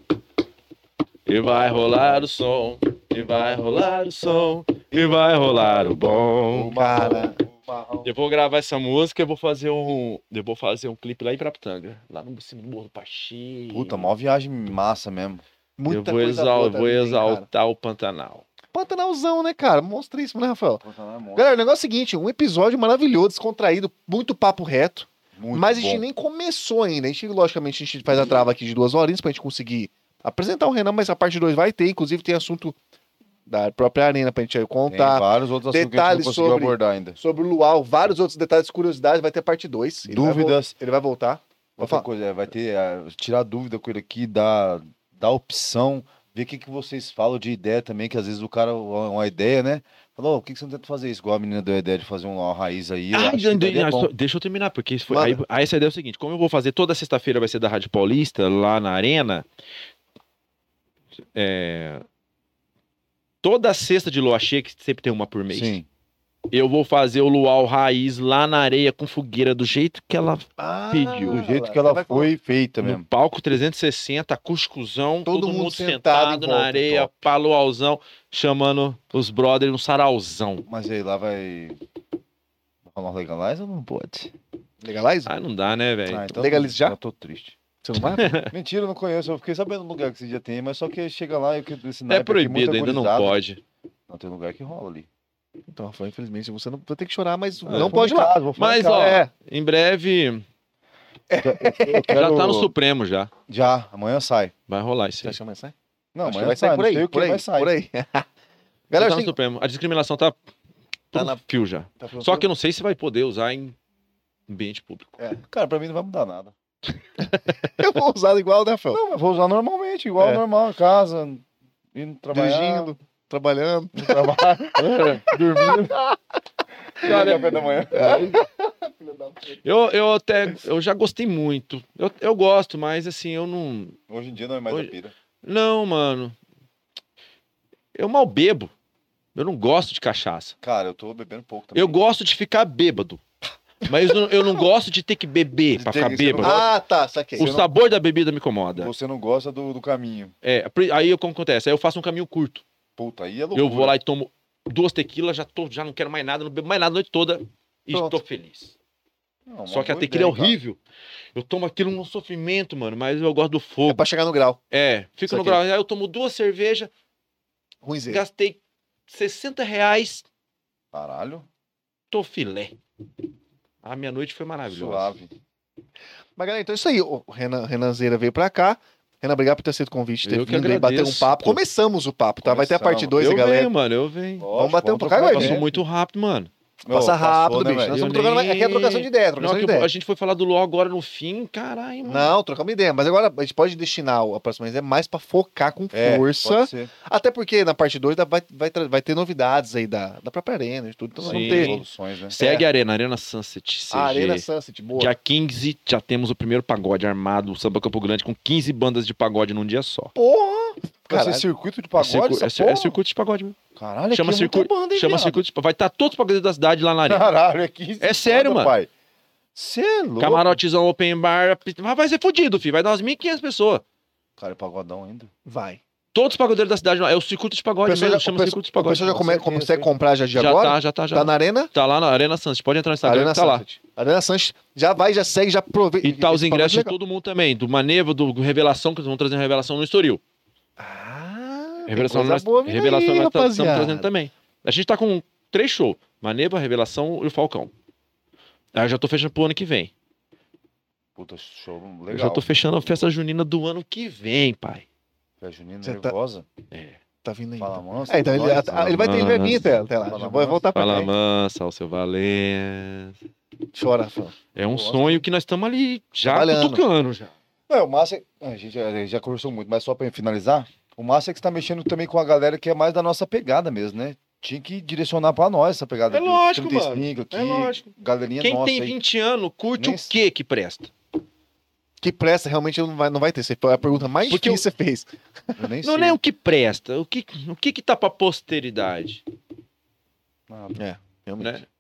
E vai rolar o som. E vai rolar o som. E vai rolar o bom. Cara. Eu vou gravar essa música e vou fazer um. Eu vou fazer um clipe lá em Pirapitanga. Lá no cima do Morro do Paxi. Puta, mó viagem massa mesmo. Muita eu vou, coisa exal- boa eu da vou vida, hein, cara. exaltar o Pantanal. Pantanalzão, né, cara? Monstríssimo, né, Rafael? Muito Galera, o negócio é o seguinte, um episódio maravilhoso, descontraído, muito papo reto, mas a gente bom. nem começou ainda. A gente, logicamente, a gente faz a trava aqui de duas horinhas pra gente conseguir apresentar o Renan, mas a parte 2 vai ter, inclusive tem assunto da própria arena pra gente aí Tem contar. vários outros assuntos que a gente detalhes não conseguiu sobre- abordar ainda. Sobre o Luau, vários outros detalhes, curiosidades, vai ter parte 2. Dúvidas, Ele vai voltar. Vou Outra falar. coisa, é, vai ter é, tirar dúvida com ele aqui, dar, dar opção, ver o que, que vocês falam de ideia também, que às vezes o cara, uma uma ideia, né? Falou, "Ô, por que, que você não tenta fazer isso? Igual a menina deu a ideia de fazer uma raiz aí. eu Ai, acho que Dan- daria Dan- bom. só- deixa eu terminar, porque isso foi, Manda. aí, aí essa ideia é o seguinte: como eu vou fazer toda sexta-feira, vai ser da Rádio Paulista, lá na Arena. é, toda sexta de lua cheia, que sempre tem uma por mês. Sim. Eu vou fazer o luau raiz lá na areia com fogueira do jeito que ela Ah, Pediu. Do jeito que lá, ela vai foi feita no mesmo. palco 360, acústicozão, todo, Todo mundo, mundo sentado, sentado em na volta, areia, top. palualzão, chamando os brothers um sarauzão. Mas aí lá vai. Vai rolar um legalize ou não pode? Legalize? Ah, não dá, né, velho? Ah, legalize já? Eu tô triste. Você não vai? Mentira, eu não conheço. Eu fiquei sabendo do lugar que esse dia tem, mas só que chega lá e que é esse naipe aqui muito proibido, ainda não agorizado. pode. Não, tem um lugar que rola ali. Então, Rafael, infelizmente, você não vai ter que chorar, mas Ah, não eu pode ir lá. Mas, ó, É. em breve, já já tá no Supremo já. Já, amanhã sai. Vai rolar isso Você aí. acha que vai sair? Não, Acho que amanhã vai sair por não sei aí, o que por aí, vai sair. por aí. Já Galera, assim, tá no Supremo. A discriminação tá, tá na- fio já. Só que eu não sei se vai poder usar em ambiente público. Cara, pra mim não vai mudar nada. eu vou usar igual, né, Rafael? Não, eu vou usar normalmente, igual É. normal, em casa, indo trabalhar. Dirigindo, trabalhando. no trabalho, dormindo. Cara, café da manhã. Eu, eu até eu já gostei muito. Eu, eu gosto, mas assim, eu não. Hoje em dia não é mais Hoje- a pira. Não, mano. Eu mal bebo. Eu não gosto de cachaça. Cara, eu tô bebendo pouco também. Eu gosto de ficar bêbado. Mas eu não, eu não gosto de ter que beber De pra ter ficar que- você não bêbado. Ah, tá, saquei. O sabor da bebida me incomoda. Você não gosta do, do caminho. É, pri- aí o que acontece? Aí eu faço um caminho curto. Puta, aí é loucura. Eu vou lá e tomo duas tequilas, já, tô, já não quero mais nada, não bebo mais nada a noite toda e Pronto. estou feliz. Não, uma Só que a boa tequila é ideia, cara. horrível. Eu tomo aquilo num sofrimento, mano, mas eu gosto do É fogo. pra chegar no grau. É, fico Isso no aqui. grau. Aí eu tomo duas cervejas, Ruimzinho. gastei 60 reais, Caralho, tô filé. A Ah, minha noite foi maravilhosa. suave. Mas, galera, então é isso aí. O Renan, Renanzeira veio pra cá. Renan, obrigado por ter sido convite, ter Eu que vindo aí bater um agradeço, papo. pô. Começamos o papo, tá? Vai ter a parte Começamos. 2, eu galera. venho, mano, eu venho. Lógico, bater um pouco. Vai, vamos trocar vai, Passou ideia. muito rápido, mano. Meu, Passa passou, rápido, né, bicho. Nós velho? estamos Eu trocando. nem- Aqui é trocação de ideia, Não, trocação é de que eu- ideia. a gente foi falar do LOL agora no fim, caralho, mano. Não, trocamos ideia. Mas agora a gente pode destinar a próxima vez é mais pra focar com É, força. pode ser. Até porque na parte 2 vai, vai, tra- vai ter novidades aí da, da própria Arena e tudo. Então nós vamos Sim. ter Evoluções, né? Segue a Arena, Arena Sunset. CG. é. a Arena Sunset, boa. Dia 15 já temos o primeiro pagode armado, o Samba Campo Grande, com 15 bandas de pagode num dia só. Porra! Vai ser Caralho. circuito de É pagode? circu- é, essa cir- é porra? circuito de pagode mesmo. Chama Caralho, aqui é muita circuito- banda, hein, Chama viado? circuito de pagode. Vai estar todos os pagodes da cidade lá na Arena. Caralho, é 15 É sério, mano. Pai. Cê é louco. Camarotezão, open bar. Mas vai ser fodido, filho. Vai dar umas 1.500 pessoas. Cara, é pagodão ainda. Vai. Todos os pagodeiros da cidade lá. É o circuito de pagode Pessoal mesmo. já- chama o pessoal- circuito de O pagode. pessoal já com come- certeza, começou a comprar já de Já agora? tá, já tá, já Tá na Arena? tá lá na Arena Sunset. Pode entrar no Instagram, Arena que tá lá. Sunset. Arena Sanches já vai, já segue, já aproveita. E tá os Esse ingressos de bagulho é legal. todo mundo também. Do Maneva, do Revelação, que eles vão trazer uma revelação no Estoril. Ah, tem Revelação coisa nós, boa vindo revelação aí, nós tá- estamos rapaziada. trazendo também. A gente tá com três shows: Maneva, Revelação e o Falcão. Ah, eu já tô fechando pro ano que vem. Puta, show legal. Eu já tô fechando a festa junina do ano que vem, pai. Fé Junina Cê tá- nervosa. Tá vindo aí. Fala então. manso. É, então ele, nós, ah, ele vai, ter, ele vai vir até, até lá. Fala Já vai manso. voltar pra Fala cá. mansa, ao seu valer. Chora, Rafael. É um Nossa. sonho que nós estamos ali já Trabalhando. cutucando já. Não, é, o Márcio. A gente já, a gente já conversou muito, mas só pra finalizar, o Márcio é que está mexendo também com a galera que é mais da nossa pegada mesmo, né? Tinha que direcionar pra nós essa pegada. É de lógico, 35 aqui, É lógico. Galerinha Quem nossa tem aí. 20 anos, curte Nem o que que presta. Que pressa realmente não vai, não vai ter. Você foi a pergunta mais Porque eu- difícil que você fez. Eu nem Não sei. é o que presta, o que o que, que tá pra posteridade, Ah, Realmente. né?